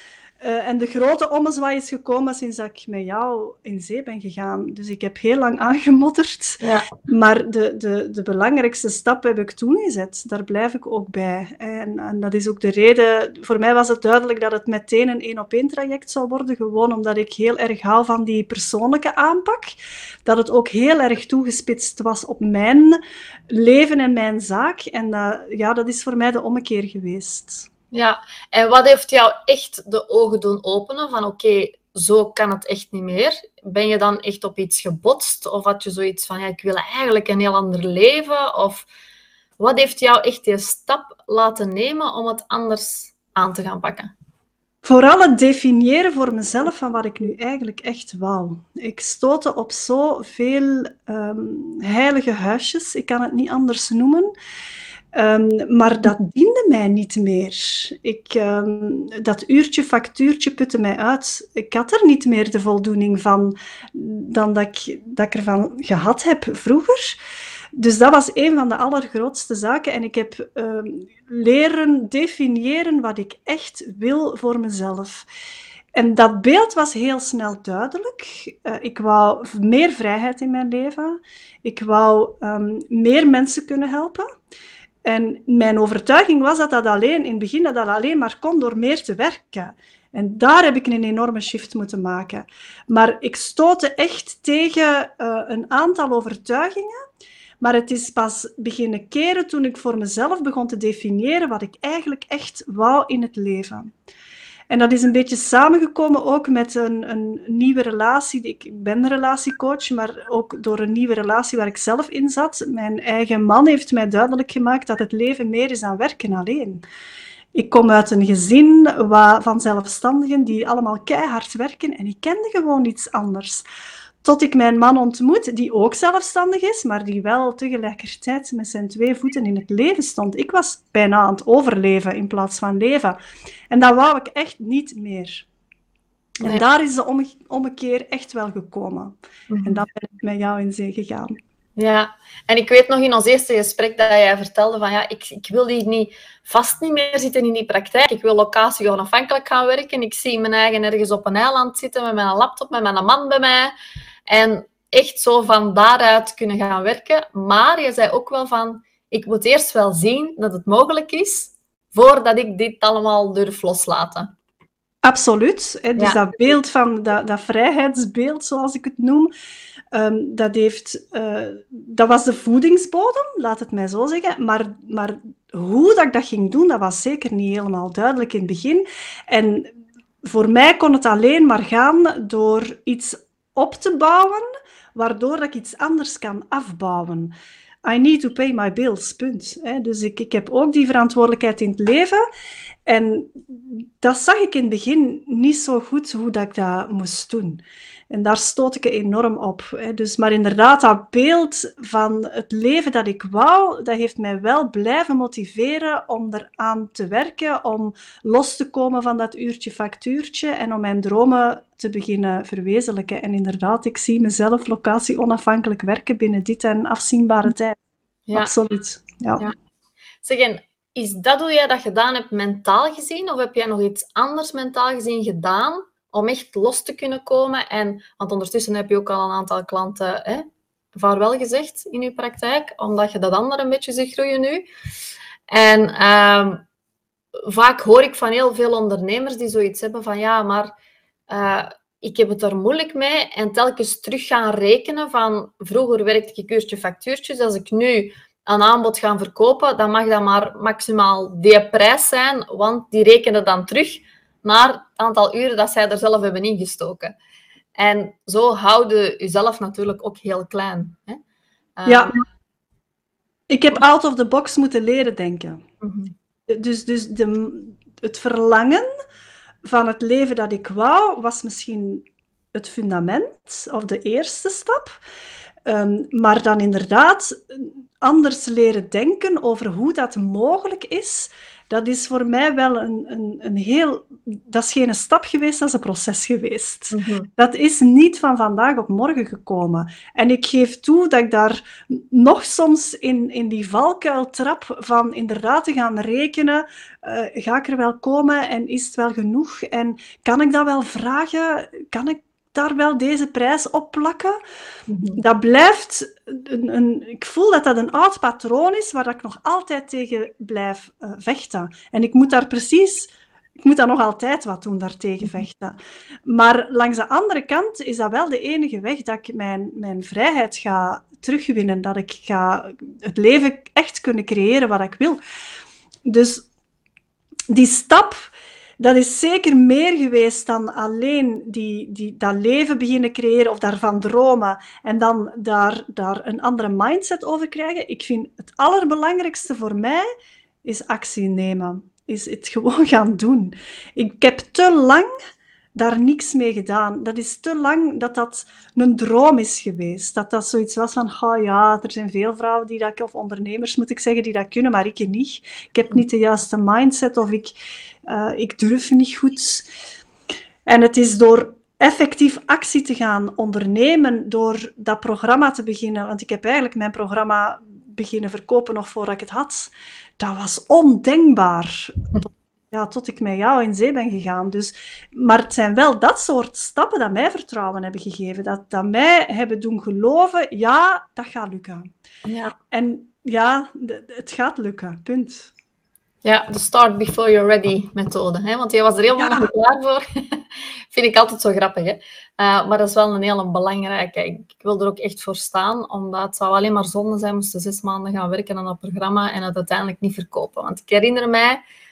Uh, en de grote ommezwaai is gekomen sinds dat ik met jou in zee ben gegaan. Dus ik heb heel lang aangemodderd. Ja. Maar de, de, de belangrijkste stap heb ik toen gezet. Daar blijf ik ook bij. En, en dat is ook de reden... Voor mij was het duidelijk dat het meteen een één-op-één traject zou worden. Gewoon omdat ik heel erg hou van die persoonlijke aanpak. Dat het ook heel erg toegespitst was op mijn leven en mijn zaak. En uh, ja, dat is voor mij de ommekeer geweest. Ja, en wat heeft jou echt de ogen doen openen van oké, zo kan het echt niet meer? Ben je dan echt op iets gebotst? Of had je zoiets van, ja, ik wil eigenlijk een heel ander leven? Of wat heeft jou echt die stap laten nemen om het anders aan te gaan pakken? Vooral het definiëren voor mezelf van wat ik nu eigenlijk echt wou. Ik stootte op zoveel um, heilige huisjes, ik kan het niet anders noemen. Um, maar dat diende mij niet meer. Ik, um, dat uurtje, factuurtje putte mij uit. Ik had er niet meer de voldoening van dan dat ik, dat ervan gehad heb vroeger. Dus dat was een van de allergrootste zaken. En ik heb um, leren definiëren wat ik echt wil voor mezelf. En dat beeld was heel snel duidelijk. Uh, ik wou meer vrijheid in mijn leven. Ik wou meer mensen kunnen helpen. En mijn overtuiging was dat dat alleen, in het begin, dat alleen maar kon door meer te werken. En daar heb ik een enorme shift moeten maken. Maar ik stootte echt tegen uh, een aantal overtuigingen. Maar het is pas beginnen keren toen ik voor mezelf begon te definiëren wat ik eigenlijk echt wou in het leven. En dat is een beetje samengekomen ook met een, een nieuwe relatie. Ik ben een relatiecoach, maar ook door een nieuwe relatie waar ik zelf in zat. Mijn eigen man heeft mij duidelijk gemaakt dat het leven meer is dan werken alleen. Ik kom uit een gezin van zelfstandigen die allemaal keihard werken en ik kende gewoon iets anders. Tot ik mijn man ontmoet, die ook zelfstandig is, maar die wel tegelijkertijd met zijn twee voeten in het leven stond. Ik was bijna aan het overleven in plaats van leven. En dat wou ik echt niet meer. En daar is de ommekeer echt wel gekomen. En dan ben ik met jou in zee gegaan. Ja, en ik weet nog in ons eerste gesprek dat jij vertelde van ja, ik, ik wil hier niet vast niet meer zitten in die praktijk. Ik wil locatie onafhankelijk gaan werken. Ik zie mijn eigen ergens op een eiland zitten met mijn laptop, met mijn man bij mij. En echt zo van daaruit kunnen gaan werken. Maar je zei ook wel van, ik moet eerst wel zien dat het mogelijk is, voordat ik dit allemaal durf loslaten. Absoluut. Hè. Dus dat beeld van, dat, dat vrijheidsbeeld, zoals ik het noem, ehm, dat, heeft, uh, dat was de voedingsbodem, laat het mij zo zeggen. Maar, maar hoe dat ik dat ging doen, dat was zeker niet helemaal duidelijk in het begin. En voor mij kon het alleen maar gaan door iets op te bouwen, waardoor ik iets anders kan afbouwen. I need to pay my bills, punt. Dus ik, ik heb ook die verantwoordelijkheid in het leven. En dat zag ik in het begin niet zo goed hoe dat ik dat moest doen. En daar stoot ik enorm op. Hè. Dus, maar inderdaad, dat beeld van het leven dat ik wou, dat heeft mij wel blijven motiveren om eraan te werken, om los te komen van dat uurtje factuurtje en om mijn dromen te beginnen verwezenlijken. En inderdaad, ik zie mezelf locatie onafhankelijk werken binnen dit en afzienbare tijd. Ja. Absoluut. Ja. ja. Zeg, is dat hoe jij dat gedaan hebt mentaal gezien? Of heb jij nog iets anders mentaal gezien gedaan om echt los te kunnen komen. En, want ondertussen heb je ook al een aantal klanten hè, vaarwel gezegd in je praktijk, omdat je dat andere een beetje ziet groeien nu. En ehm, vaak hoor ik van heel veel ondernemers die zoiets hebben van ja, maar uh, ik heb het er moeilijk mee en telkens terug gaan rekenen van vroeger werkte ik uurtje factuurtjes, als ik nu een aanbod ga verkopen, dan mag dat maar maximaal die prijs zijn, want die rekenen dan terug naar het aantal uren dat zij er zelf hebben ingestoken. En zo houden jezelf natuurlijk ook heel klein. Hè? ja. Ehm, ik heb out of the box moeten leren denken. Mhm. Dus, dus de, het verlangen van het leven dat ik wou, was misschien het fundament of de eerste stap. Ehm, maar dan inderdaad anders leren denken over hoe dat mogelijk is dat is voor mij wel een, een, een heel... Dat is geen stap geweest, dat is een proces geweest. Mhm. Dat is niet van vandaag op morgen gekomen. En ik geef toe dat ik daar nog soms in, in die valkuil trap van inderdaad te gaan rekenen, uh, ga ik er wel komen en is het wel genoeg? En kan ik dat wel vragen? Kan ik daar wel deze prijs op plakken. Mhm. Dat blijft een, een, ik voel dat dat een oud patroon is waar ik nog altijd tegen blijf uh, vechten. En ik moet daar precies ik moet daar nog altijd wat doen, daartegen mhm. vechten. Maar langs de andere kant is dat wel de enige weg dat ik mijn, mijn vrijheid ga terugwinnen. Dat ik ga het leven echt kunnen creëren wat ik wil. Dus die stap dat is zeker meer geweest dan alleen die, die, dat leven beginnen creëren of daarvan dromen en dan daar, daar een andere mindset over krijgen. Ik vind het allerbelangrijkste voor mij is actie nemen. Is het gewoon gaan doen. Ik heb te lang daar niks mee gedaan. Dat is te lang dat dat een droom is geweest. Dat dat zoiets was van, oh ja, er zijn veel vrouwen die dat, of ondernemers moet ik zeggen, die dat kunnen, maar ik niet. Ik heb niet de juiste mindset of ik, uh, ik durf niet goed. En het is door effectief actie te gaan ondernemen, door dat programma te beginnen, want ik heb eigenlijk mijn programma beginnen verkopen nog voordat ik het had. Dat was ondenkbaar ja, tot ik met jou in zee ben gegaan. Dus, maar het zijn wel dat soort stappen dat mij vertrouwen hebben gegeven. Dat, dat mij hebben doen geloven, ja, dat gaat lukken. Ja. En ja, het gaat lukken, punt. Ja, de start before you're ready methode. Hè? Want jij was er helemaal ja. klaar voor. Vind ik altijd zo grappig. Hè? Uh, maar dat is wel een hele belangrijke. Ik, ik, wil er ook echt voor staan, omdat het zou alleen maar zonde zijn moesten zes maanden gaan werken aan dat programma en het uiteindelijk niet verkopen. Want ik herinner mij,